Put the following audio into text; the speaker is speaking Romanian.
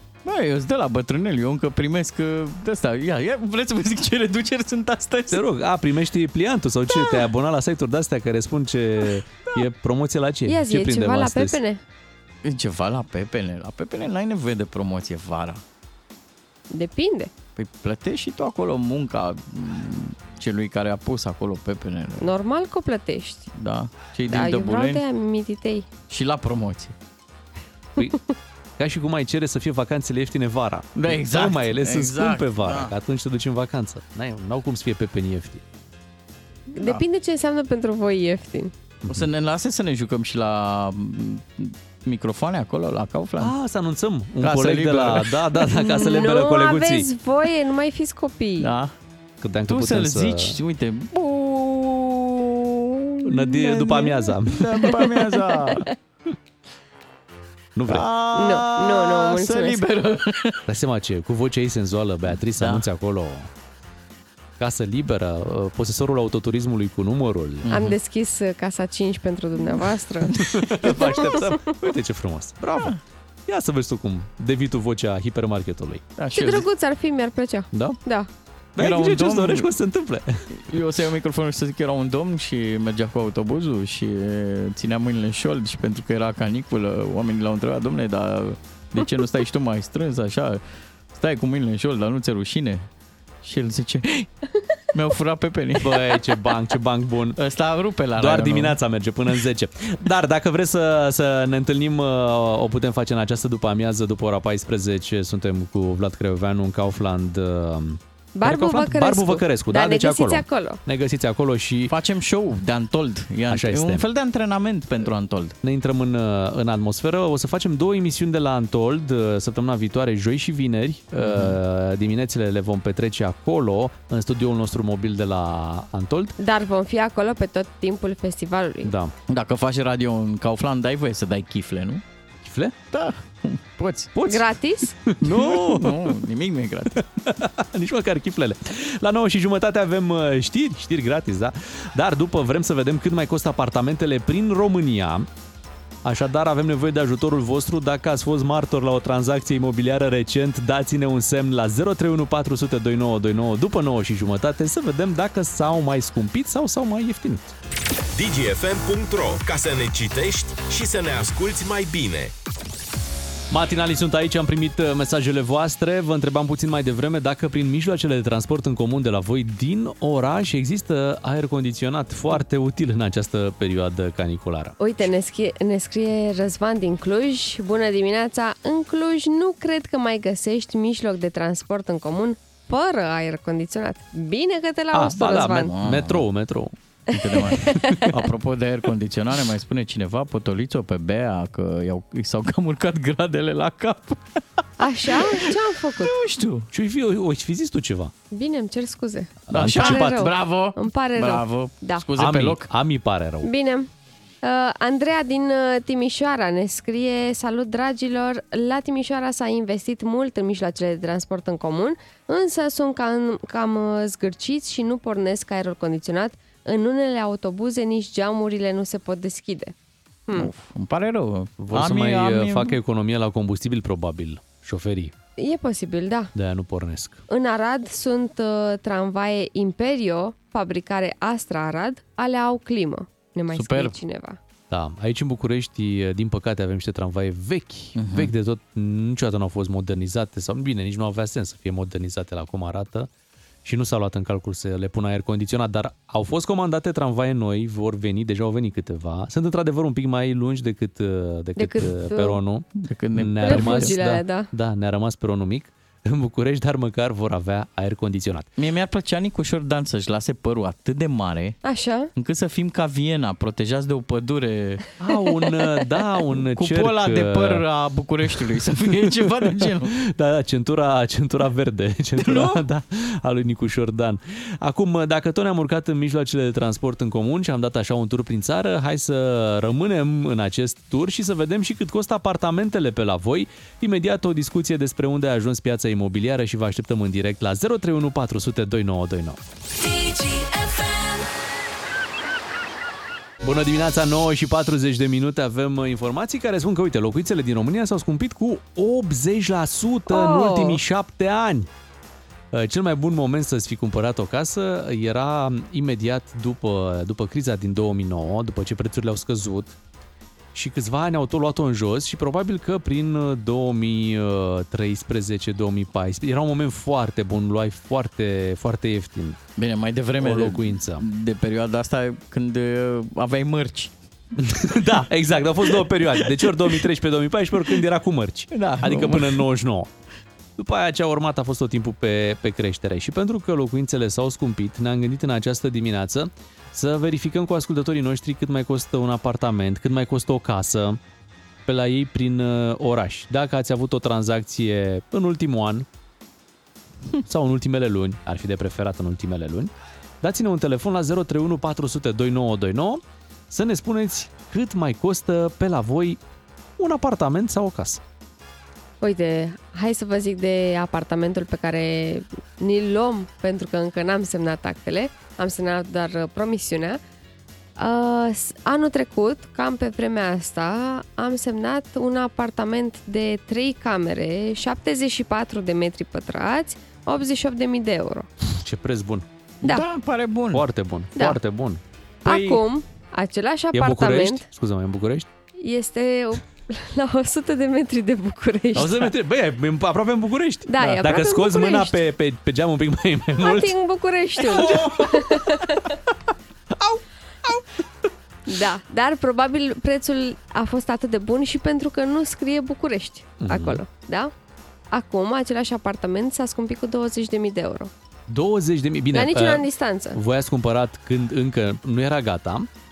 Bă, eu sunt de la bătrânel, eu încă primesc uh, de asta. Ia, ia, vreți să vă zic ce reduceri sunt astăzi? Da. Te rog, a, primești pliantul sau ce? Te-ai abonat la site-uri de-astea care spun ce e promoție la ce? Ia zi, ce e prindem ceva la astăzi? pepene? E ceva la pepene. La pepene n-ai nevoie de promoție vara. Depinde. Păi plătești și tu acolo munca m, celui care a pus acolo pepenele. Normal că o plătești. Da? Cei Da, din eu vreau Dăbuleni de mititei. și la promoție. Păi, ca și cum ai cere să fie vacanțele ieftine vara. Da, exact, Tocmai ele sunt exact, scumpe vara, da. că atunci te duci în vacanță. N-ai, n-au cum să fie pe peni ieftini. Da. Depinde ce înseamnă pentru voi ieftin. O să ne lase să ne jucăm și la m, microfoane acolo, la Kaufland. Ah, să anunțăm un Casă coleg de la... liberă. Da, da, da, ca să le nu coleguții. aveți voie, nu mai fiți copii. Da. Cât de Tu să-l zici, uite, Nădie după amiaza. Da, după amiaza. Nu Da. vrei. Nu, nu, nu, Ah, mulțumesc. Dai seama ce, cu vocea ei senzuală, Beatrice, da. anunți acolo casă liberă, uh, posesorul autoturismului cu numărul. Am deschis uh, casa 5 pentru dumneavoastră. Vă așteptăm. Ah. Uite ce frumos. Bravo. Ia să vezi tu cum devii tu vocea hipermarketului. Da, ce drăguț ar fi, mi-ar plăcea. Da? Da. Da, Era ai grijă un ce-ți domn- dorești, mă, se întâmple. Eu o să iau microfonul și să zic că era un domn și mergea cu autobuzul și ținea mâinile în șold și pentru că era caniculă, oamenii l-au întrebat, domnule, dar de ce nu stai și tu mai strâns așa? Stai cu mâinile în șold, dar nu ți rușine? Și el zice, Mi-au furat pe penii. Băi, ce banc, ce banc bun. Ăsta a rupe la Doar raionul. dimineața merge până în 10. Dar dacă vreți să, să ne întâlnim, uh, o putem face în această după amiază, după ora 14. Suntem cu Vlad Creoveanu în Kaufland. uh, Barbu Caufland? Văcărescu. Barbu Văcărescu, da? Dar ne deci găsiți acolo. acolo. Ne găsiți acolo și... Facem show de Antold. E, Așa e este. un fel de antrenament pentru Antold. Ne intrăm în, uh, în atmosferă. O să facem două emisiuni de la Antold uh, săptămâna viitoare, joi și vineri. Uh, Diminețile le vom petrece acolo, în studioul nostru mobil de la Antold. Dar vom fi acolo pe tot timpul festivalului. Da. Dacă faci radio în Kaufland, ai voie să dai chifle, nu? Chifle? Da. Poți. Poți? Gratis? Nu, nu, nimic nu e gratis. Nici măcar chiflele. La 9 și jumătate avem uh, știri, știri gratis, da? Dar după vrem să vedem cât mai costă apartamentele prin România. Așadar, avem nevoie de ajutorul vostru. Dacă ați fost martor la o tranzacție imobiliară recent, dați-ne un semn la 031 400 2929 după 9 și jumătate să vedem dacă s-au mai scumpit sau s-au mai ieftinit. dgfm.ro ca să ne citești și să ne asculti mai bine. Matinalii sunt aici, am primit uh, mesajele voastre. Vă întrebam puțin mai devreme dacă prin mijloacele de transport în comun de la voi din oraș există aer condiționat foarte util în această perioadă caniculară. Uite, ne scrie, ne scrie Răzvan din Cluj. Bună dimineața! În Cluj nu cred că mai găsești mijloc de transport în comun fără aer condiționat. Bine că te la Ah, auzit, ba da, Răzvan. me- metrou, metrou. Apropo de aer condiționare, mai spune cineva, potoliți-o pe Bea, că i-au, i s-au cam urcat gradele la cap. Așa? Ce am făcut? Nu știu. Și fi, o, o fi zis tu ceva. Bine, îmi cer scuze. Da, Îmi și pare anticipat. rău. Bravo! Îmi pare rău. Bravo. Da. Scuze Ami, pe loc. Ami pare rău. Bine. Uh, Andreea din uh, Timișoara ne scrie Salut dragilor, la Timișoara s-a investit mult în mijloacele de transport în comun, însă sunt cam, cam uh, zgârciți și nu pornesc aerul condiționat. În unele autobuze nici geamurile nu se pot deschide. Hmm. Îmi pare rău. Vor să Ami, mai Ami- uh, facă economie la combustibil, probabil, șoferii. E posibil, da. De-aia nu pornesc. În Arad sunt uh, tramvaie Imperio, fabricare Astra Arad, ale au climă. Ne mai Superb. scrie cineva. Da, aici în București, din păcate, avem niște tramvaie vechi, uh-huh. vechi de tot, niciodată nu au fost modernizate, sau bine, nici nu avea sens să fie modernizate la cum arată și nu s-a luat în calcul să le pună aer condiționat, dar au fost comandate tramvaie noi, vor veni, deja au venit câteva, sunt într-adevăr un pic mai lungi decât, uh, decât, Decât, decât uh, peronul, decât ne-a permite. rămas, Refugile da, alea, da. da, ne-a rămas peronul mic în București, dar măcar vor avea aer condiționat. Mie mi-ar plăcea Nicușor Dan să-și lase părul atât de mare Așa? încât să fim ca Viena, protejați de o pădure. A, un, uh, da, un cerc, Cupul ăla de uh, păr a Bucureștiului, să fie ceva de genul. Da, da, centura, centura verde, centura da, a lui Nicușor Dan. Acum, dacă tot ne-am urcat în mijloacele de transport în comun și am dat așa un tur prin țară, hai să rămânem în acest tur și să vedem și cât costă apartamentele pe la voi. Imediat o discuție despre unde a ajuns piața imobiliară și vă așteptăm în direct la 031 400 2929. Bună dimineața, 9 și 40 de minute avem uh, informații care spun că, uite, locuințele din România s-au scumpit cu 80% în Oh! ultimii șapte ani. Uh, Cel mai bun moment să-ți fi cumpărat o casă era um, imediat după, după criza din 2009, după ce prețurile au scăzut și câțiva ani au tot luat-o în jos și probabil că prin uh, 2013-2014 era un moment foarte bun, luai foarte, foarte ieftin. Bine, mai devreme O de- locuință. De perioada asta când uh, aveai mărci. Da, exact, au fost două perioade. Deci ori 2013-2014, ori când era cu mărci. Da, adică nu. până în 99. După aia ce a urmat a fost tot timpul pe, pe creștere. Și pentru că locuințele s-au scumpit, ne-am gândit în această dimineață să verificăm cu ascultătorii noștri cât mai costă un apartament, cât mai costă o casă pe la ei prin uh, oraș. Dacă ați avut o tranzacție în ultimul an, sau în ultimele luni, ar fi de preferat în ultimele luni, dați-ne un telefon la 031 400 2929 să ne spuneți cât mai costă pe la voi un apartament sau o casă. Uite, hai să vă zic de apartamentul pe care ni-l luăm, pentru că încă n-am semnat actele, am semnat doar uh, promisiunea. Uh, s- anul trecut, cam pe vremea asta, am semnat un apartament de 3 camere, 74 de metri pătrați, 88.000 de euro. Ce preț bun! Da. Da, pare bun! Foarte bun, Da. foarte bun! Păi, Acum, același e în București? apartament Scuze-mă, e în București? este la 100 de metri de București. Auzi, Demetri, băi, e aproape în București. Da, e aproape Dacă în scoți mâna București. pe, pe, pe geam un pic mai, mai mult... Ating Bucureștiul. au, au. Da, dar probabil prețul a fost atât de bun și pentru că nu scrie București Mhm. acolo, da? Acum, același apartament s-a scumpit cu 20.000 de euro. 20 de mii. Bine, La niciun uh, an distanță. Voi ați cumpărat când încă nu era gata